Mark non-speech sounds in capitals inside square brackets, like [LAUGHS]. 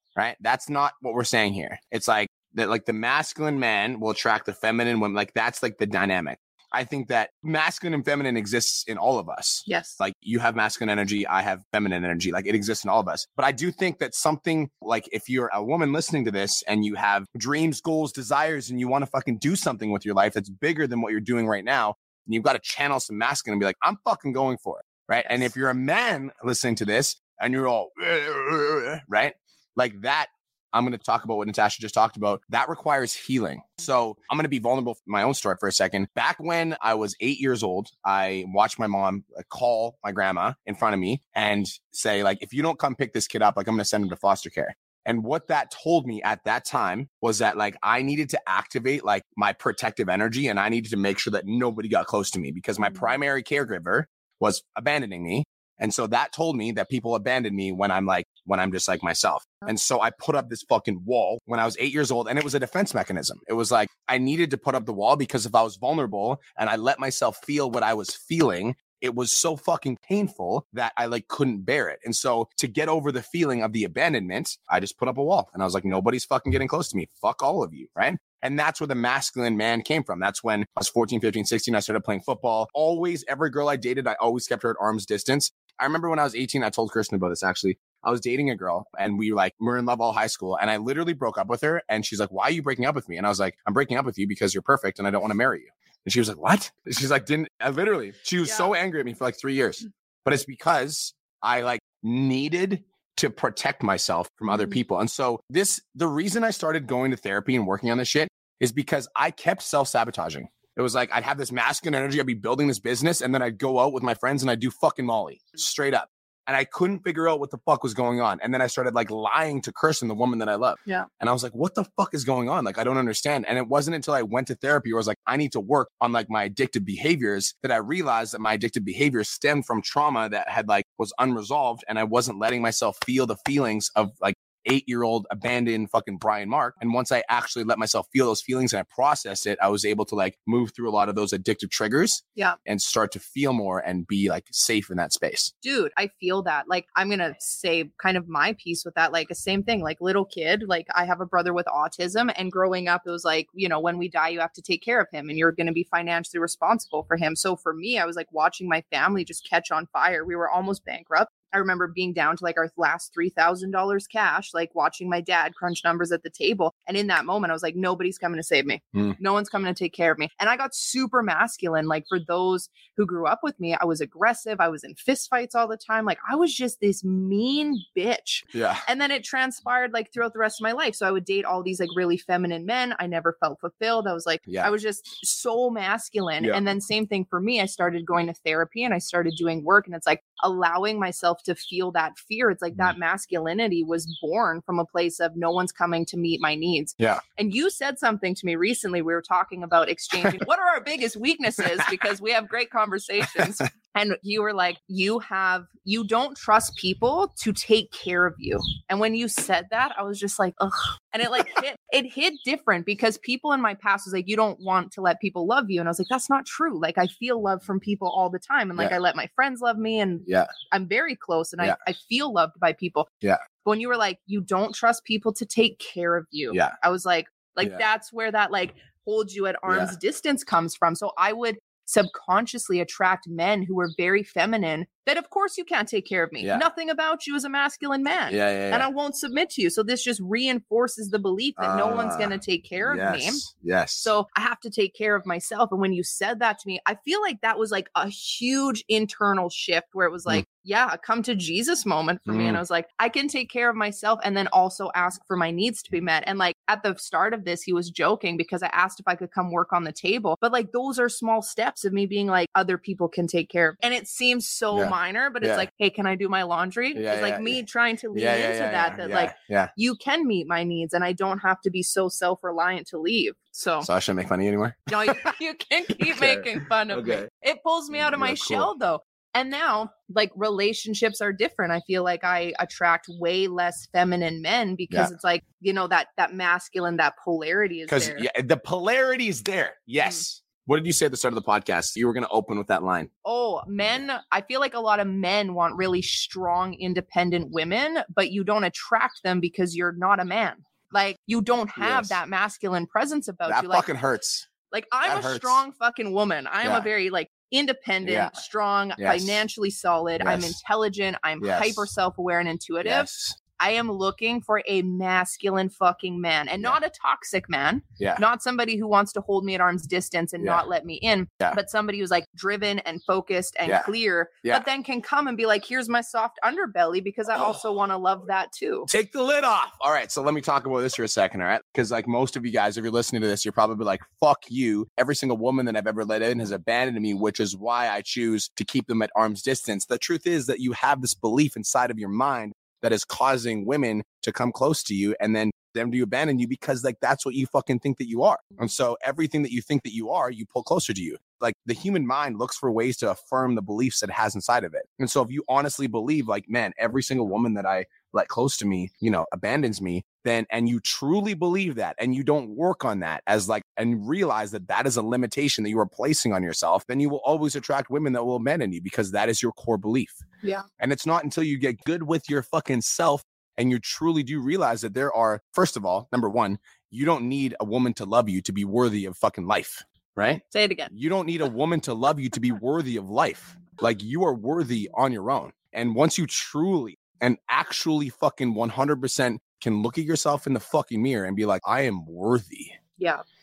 Right. That's not what we're saying here. It's like that. Like the masculine man will attract the feminine woman. Like that's like the dynamic. I think that masculine and feminine exists in all of us. Yes. Like you have masculine energy, I have feminine energy. Like it exists in all of us. But I do think that something like if you're a woman listening to this and you have dreams, goals, desires, and you want to fucking do something with your life that's bigger than what you're doing right now, and you've got to channel some masculine and be like, I'm fucking going for it. Right. And if you're a man listening to this and you're all right, like that I'm going to talk about what Natasha just talked about. That requires healing. So I'm going to be vulnerable for my own story for a second. Back when I was eight years old, I watched my mom uh, call my grandma in front of me and say, like, if you don't come pick this kid up, like, I'm going to send him to foster care. And what that told me at that time was that like I needed to activate like my protective energy and I needed to make sure that nobody got close to me because my mm. primary caregiver was abandoning me. And so that told me that people abandon me when I'm like, when I'm just like myself. Oh. And so I put up this fucking wall when I was eight years old and it was a defense mechanism. It was like I needed to put up the wall because if I was vulnerable and I let myself feel what I was feeling, it was so fucking painful that I like couldn't bear it. And so to get over the feeling of the abandonment, I just put up a wall and I was like, nobody's fucking getting close to me. Fuck all of you. Right. And that's where the masculine man came from. That's when I was 14, 15, 16. I started playing football. Always, every girl I dated, I always kept her at arm's distance. I remember when I was 18, I told Kirsten about this actually. I was dating a girl and we were like, we're in love all high school. And I literally broke up with her. And she's like, why are you breaking up with me? And I was like, I'm breaking up with you because you're perfect and I don't want to marry you. And she was like, what? She's like, didn't, I literally, she was yeah. so angry at me for like three years. But it's because I like needed to protect myself from other mm-hmm. people. And so this, the reason I started going to therapy and working on this shit is because I kept self sabotaging. It was like I'd have this masculine energy. I'd be building this business and then I'd go out with my friends and I'd do fucking Molly straight up. And I couldn't figure out what the fuck was going on. And then I started like lying to Kirsten, the woman that I love. Yeah. And I was like, what the fuck is going on? Like, I don't understand. And it wasn't until I went to therapy where I was like, I need to work on like my addictive behaviors that I realized that my addictive behaviors stemmed from trauma that had like was unresolved. And I wasn't letting myself feel the feelings of like eight year old abandoned fucking Brian Mark. And once I actually let myself feel those feelings and I processed it, I was able to like move through a lot of those addictive triggers. Yeah. And start to feel more and be like safe in that space. Dude, I feel that. Like, I'm going to say kind of my piece with that. Like, the same thing, like, little kid, like, I have a brother with autism. And growing up, it was like, you know, when we die, you have to take care of him and you're going to be financially responsible for him. So for me, I was like watching my family just catch on fire. We were almost bankrupt. I remember being down to like our last $3,000 cash, like watching my dad crunch numbers at the table. And in that moment, I was like, nobody's coming to save me. Mm. No one's coming to take care of me. And I got super masculine. Like for those who grew up with me, I was aggressive. I was in fistfights all the time. Like I was just this mean bitch. Yeah. And then it transpired like throughout the rest of my life. So I would date all these like really feminine men. I never felt fulfilled. I was like, yeah. I was just so masculine. Yeah. And then same thing for me. I started going to therapy and I started doing work. And it's like allowing myself to feel that fear. It's like mm. that masculinity was born from a place of no one's coming to meet my needs. Yeah. And you said something to me recently. We were talking about exchanging what are our biggest weaknesses [LAUGHS] because we have great conversations. And you were like, you have, you don't trust people to take care of you. And when you said that, I was just like, ugh. And it like hit, it hit different because people in my past was like, you don't want to let people love you. And I was like, that's not true. Like I feel love from people all the time. And like yeah. I let my friends love me and yeah, I'm very close and yeah. I, I feel loved by people. Yeah. But when you were like, you don't trust people to take care of you. Yeah. I was like, like yeah. that's where that like hold you at arm's yeah. distance comes from. So I would subconsciously attract men who are very feminine that of course you can't take care of me. Yeah. Nothing about you is a masculine man. Yeah, yeah, And I won't submit to you. So this just reinforces the belief that uh, no one's going to ah, take care of yes, me. Yes. So I have to take care of myself. And when you said that to me, I feel like that was like a huge internal shift where it was mm. like, mm. Yeah, a come to Jesus moment for mm. me. And mm. I was like, I can take care of myself and then also ask for my needs to be met. And like at the start of this, he was joking because I asked if I could come work on the table. But like those are small steps of me being like, other people can take care of. And it seems so yeah minor, but yeah. it's like, hey, can I do my laundry? Yeah, it's like me trying to lean into that, that like yeah. you can meet my needs and I don't have to be so self reliant to leave. So, so I shouldn't make fun of you anymore. No, you, [LAUGHS] you can keep [LAUGHS] okay. making fun of okay. me. It pulls me out of my cool. shell though. And now, like relationships are different. I feel like I attract way less feminine men because yeah. it's like you know that that masculine, that polarity is because yeah, the polarity is there. Mm. Yes, what did you say at the start of the podcast? You were going to open with that line. Oh, men, I feel like a lot of men want really strong, independent women, but you don't attract them because you're not a man. Like you don't have yes. that masculine presence about that you. That fucking like, hurts. Like I'm That a hurts. strong fucking woman. I am Yeah. a very like independent, Yeah. strong, Yes. financially solid. I'm intelligent. I'm Yes. hyper self-aware and intuitive. I am looking for a masculine fucking man and Yeah. not a toxic man. Yeah. Not somebody who wants to hold me at arm's distance and Yeah. not let me in, Yeah. but somebody who's like driven and focused and clear, Yeah. but then can come and be like, here's my soft underbelly because I also want to love that too. Take the lid off. All right. So let me talk about this for a second. All right. Because, like most of you guys, if you're listening to this, you're probably like, fuck you. Every single woman that I've ever let in has abandoned me, which is why I choose to keep them at arm's distance. The truth is that you have this belief inside of your mind that is causing women to come close to you and then them to abandon you because like that's what you fucking think that you are. And so everything that you think that you are, you pull closer to you. Like the human mind looks for ways to affirm the beliefs that it has inside of it. And so if you honestly believe like, man, every single woman that I let close to me, you know, abandons me, then and you truly believe that and you don't work on that as like and realize that that is a limitation that you are placing on yourself, then you will always attract women that will abandon you because that is your core belief. Yeah. And it's not until you get good with your fucking self and you truly do realize that there are, first of all, number one, you don't need a woman to love you to be worthy of fucking life, right? Say it again. You don't need a woman to love you to be worthy of life. Like you are worthy on your own. And once you truly and actually fucking 100% can look at yourself in the fucking mirror and be like, I am worthy Yeah.